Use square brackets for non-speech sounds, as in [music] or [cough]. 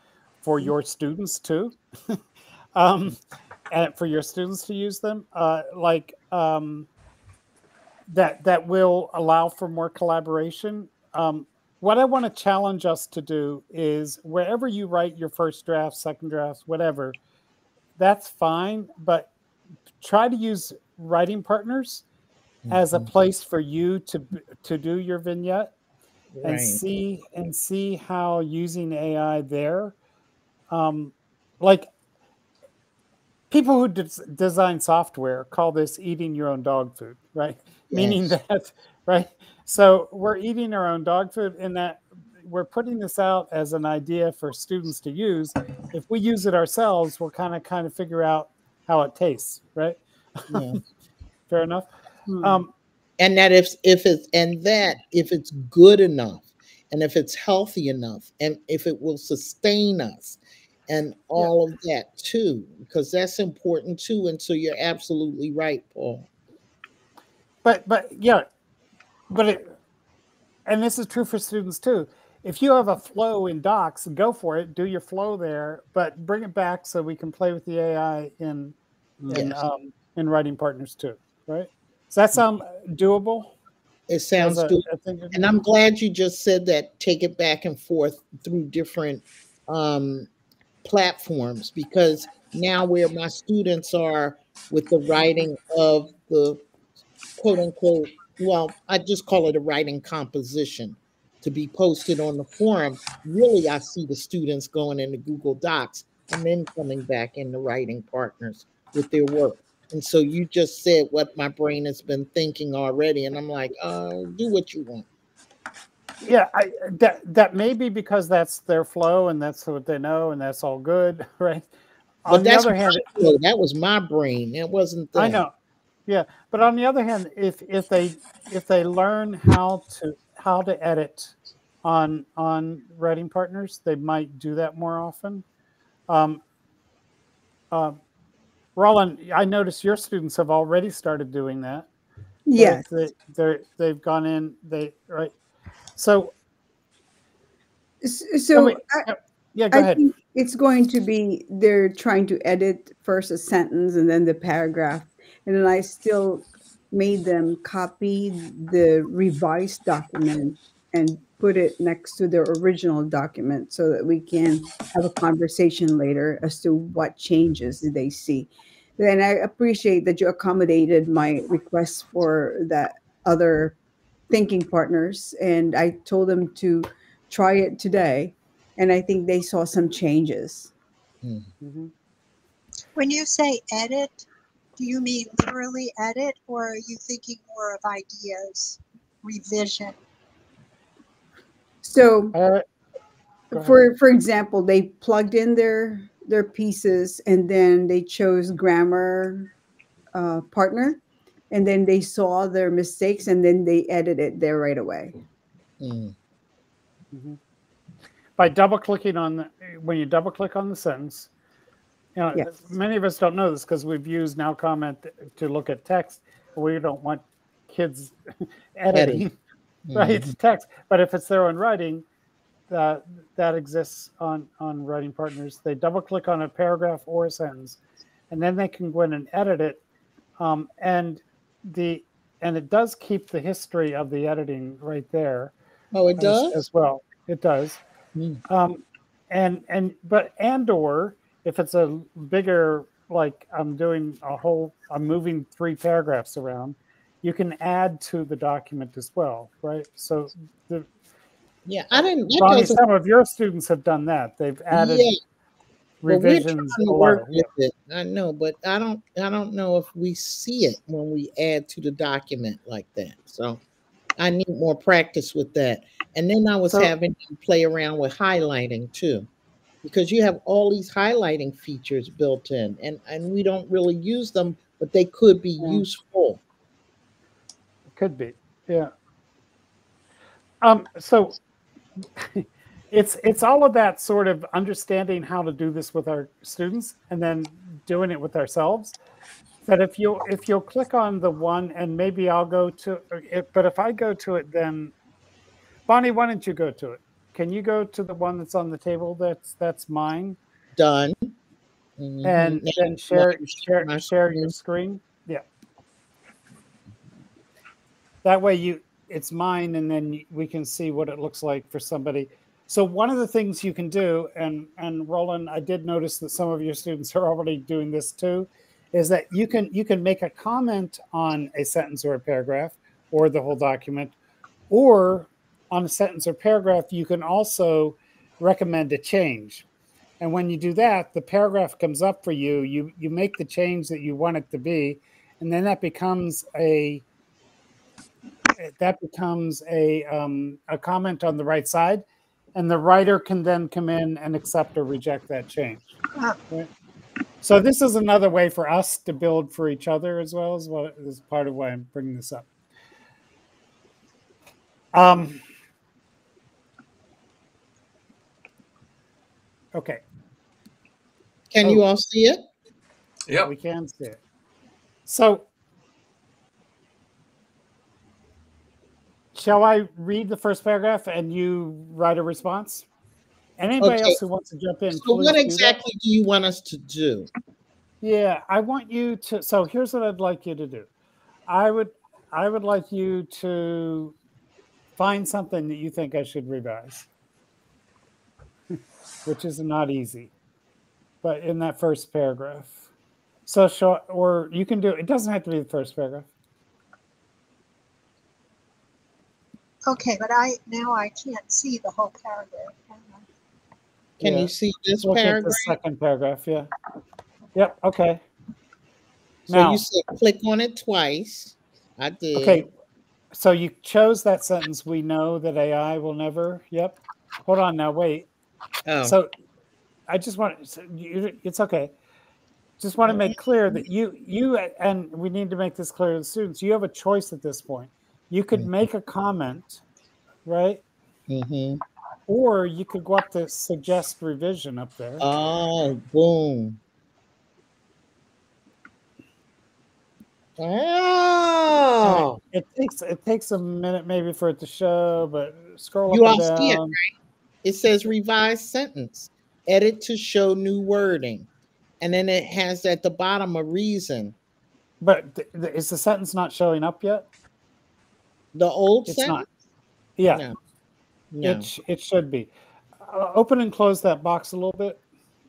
for your students too [laughs] um and for your students to use them uh like um that that will allow for more collaboration um what i want to challenge us to do is wherever you write your first draft second draft whatever that's fine but try to use writing partners as a Mhm. place for you to to do your vignette and see and see how using AI there, um, like people who des- design software call this eating your own dog food, right? [laughs] Meaning that, right? So we're eating our own dog food, and that we're putting this out as an idea for students to use. If we use it ourselves, we'll kind of kind of figure out how it tastes, right? Yeah. [laughs] Fair enough. Hmm. Um, and that if if it's and that if it's good enough and if it's healthy enough and if it will sustain us and all of that too because that's important too and so you're absolutely right paul. But but yeah but it and this is true for students too. If you have a flow in docs go for it do your flow there but bring it back so we can play with the ai in in Yes. um in writing partners too right? Does that sound doable? It sounds a- good and i'm glad you just said that take it back and forth through different um platforms because now where my students are with the writing of the quote unquote well i just call it a writing composition to be posted on the forum. Really i see the students going into google docs and then coming back into writing partners with their work. And so you just said what my brain has been thinking already and i'm like uh do what you want yeah I, that that may be because that's their flow and that's what they know and that's all good [laughs] right but on the other hand flow. that was my brain it wasn't I know. Yeah, but on the other hand, if if they if they learn how to how to edit on on writing partners, they might do that more often. Um, um, Roland, I notice your students have already started doing that. They- yes. they, they're they've gone in. They right. So So I, uh, yeah, go I ahead. think it's going to be they're trying to edit first a sentence and then the paragraph. And then I still made them copy the revised document and put it next to their original document so that we can have a conversation later as to what changes did they see. Then I appreciate that you accommodated my request for that other thinking partners. And I told them to try it today and I think they saw some changes. Mhm. When you say edit, do you mean literally edit or are you thinking more of ideas, revision? So, All right. Go ahead. for for example, they plugged in their their pieces and then they chose grammar uh, partner, and then they saw their mistakes and then they edited it there right away. Mm. Mhm. By double clicking on the, when you double click on the sentence, you know, Yes. many of us don't know this because we've used NowComment to look at text. We don't want kids [laughs] editing, [laughs] right? Mhm. Text. But if it's their own writing, that that exists on on writing partners. They double click on a paragraph or a sentence, and then they can go in and edit it. Um, and the and it does keep the history of the editing right there oh it does as well. It does. Hmm. Um, and and but and or if it's a bigger like I'm doing a whole I'm moving three paragraphs around, you can add to the document as well, right? So the yeah i didn't Ronnie, some of your students have done that. They've added yeah Well, we're trying to work with it. I know, but I don't. I don't know if we see it when we add to the document like that. So I need more practice with that. And then I was So- having to play around with highlighting too, because you have all these highlighting features built in, and and we don't really use them, but they could be Yeah. useful. Could be, yeah. Um, so [laughs] it's it's all about sort of understanding how to do this with our students and then doing it with ourselves. that if you if you'll click on the one and maybe I'll go to it, but if I go to it, then Bonnie, why don't you go to it? Can you go to the one that's on the table? That's that's mine, Done. Mhm. and then share share share your screen. Yeah. That way you it's mine, and then we can see what it looks like for somebody. So one of the things you can do, and and Roland, I did notice that some of your students are already doing this too, is that you can you can make a comment on a sentence or a paragraph or the whole document, or on a sentence or paragraph, you can also recommend a change. And when you do that, the paragraph comes up for you. You you make the change that you want it to be, and then that becomes a that becomes a um, a comment on the right side, and the writer can then come in and accept or reject that change. Right? So this is another way for us to build for each other as well as what is part of why I'm bringing this up. Um, okay, Can you all see it? Yeah, we can see it. So, shall I read the first paragraph and you write a response? And anybody Okay. else who wants to jump in, So what do exactly do you want us to do? Yeah, I want you to. So here's what I'd like you to do. I would, I would like you to find something that you think I should revise, [laughs] which is not easy. But in that first paragraph, so short, or you can do. It doesn't have to be the first paragraph. Okay, but I, now I can't see the whole paragraph. Hang on. Can Yeah. you see this Look at paragraph? the second paragraph. Yeah. Yep. Okay. So Now- you said click on it twice. I did. Okay. So you chose that sentence. We know that AI will never. Yep. Hold on now. Wait. Oh, So I just want so you, it's okay. Just want to make clear that you you and we need to make this clear to the students. You have a choice at this point. You could Mhm. make a comment, right? hmm Or you could go up to suggest revision up there. oh, boom. Oh, It takes it takes a minute maybe for it to show, but scroll You all see it, down. it says revised sentence, edit to show new wording. And then it has at the bottom a reason. But th- th- is the sentence not showing up yet? The old It's sentence? not. Yeah. No. No. It, it should be. Uh, open and close that box a little bit.